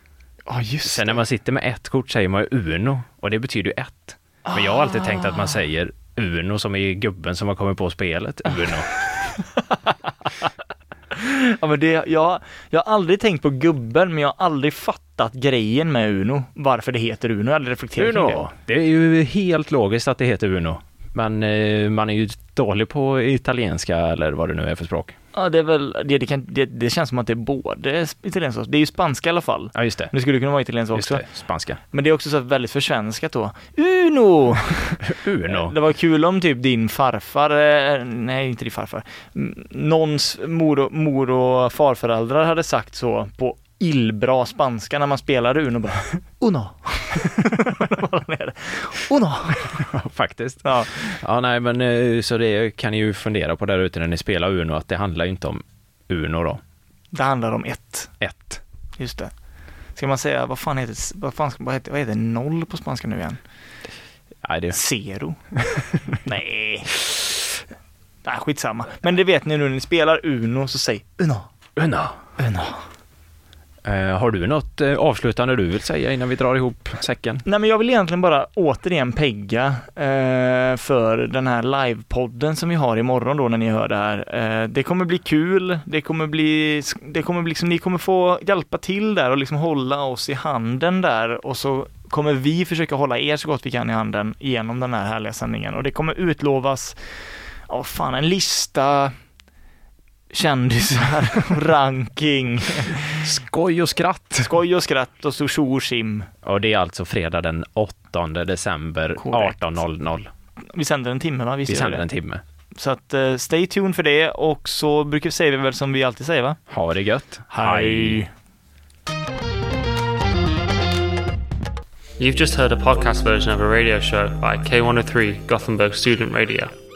Ja, just Sen när man sitter med ett kort säger man ju Uno och det betyder ju ett. Men jag har alltid tänkt att man säger Uno som är gubben som har kommit på spelet, Uno. Ja men det, jag, jag har aldrig tänkt på gubben men jag har aldrig fattat grejen med Uno. Varför det heter Uno, jag har aldrig reflekterat kring Uno! det. Det är ju helt logiskt att det heter Uno. Men eh, man är ju dålig på italienska eller vad det nu är för språk. Ja det är väl, det, det, kan, det, det känns som att det är både italienskt och, det är ju spanska i alla fall. Ja, just det. Men det skulle kunna vara italienskt Just också. det. Spanska. Men det är också så här väldigt försvenskat då. Uno! Uno. Det var kul om typ din farfar, eh, nej inte din farfar, m- någons mor och, mor och farföräldrar hade sagt så på illbra spanska när man spelade Uno bara Uno! Bara ner. Uno! Faktiskt. Ja, Ja, nej, men eh, så det kan ni ju fundera på där ute när ni spelar Uno, att det handlar ju inte om Uno då, det handlar om ett, ett. just det. Ska man säga, vad fan heter, vad fan, ska- vad heter, vad heter noll på spanska nu igen? Nej, det, Zero? nej. Nej, skitsamma. Men det vet ni nu när ni spelar Uno så säg Uno! Uno. Uno! Eh, har du något eh, avslutande du vill säga innan vi drar ihop säcken? Nej men jag vill egentligen bara återigen pegga eh, för den här livepodden som vi har imorgon då när ni hör det här. Eh, det kommer bli kul, det kommer bli, det kommer bli liksom, ni kommer få hjälpa till där och liksom hålla oss i handen där och så kommer vi försöka hålla er så gott vi kan i handen genom den här härliga sändningen och det kommer utlovas, ja vad fan en lista kändisar, och ranking, Skoj och skratt! skoj och skratt och så tjo och tjim. Och det är alltså fredag den 8 december Korrekt. 18.00. Vi sänder en timme va? Visst Vi gör sänder det? en timme. Så att eh, stay tuned för det och så brukar säga vi väl som vi alltid säger va? Ha det gött! You've just heard a podcast version of a radio show by K103 Gothenburg Student Radio.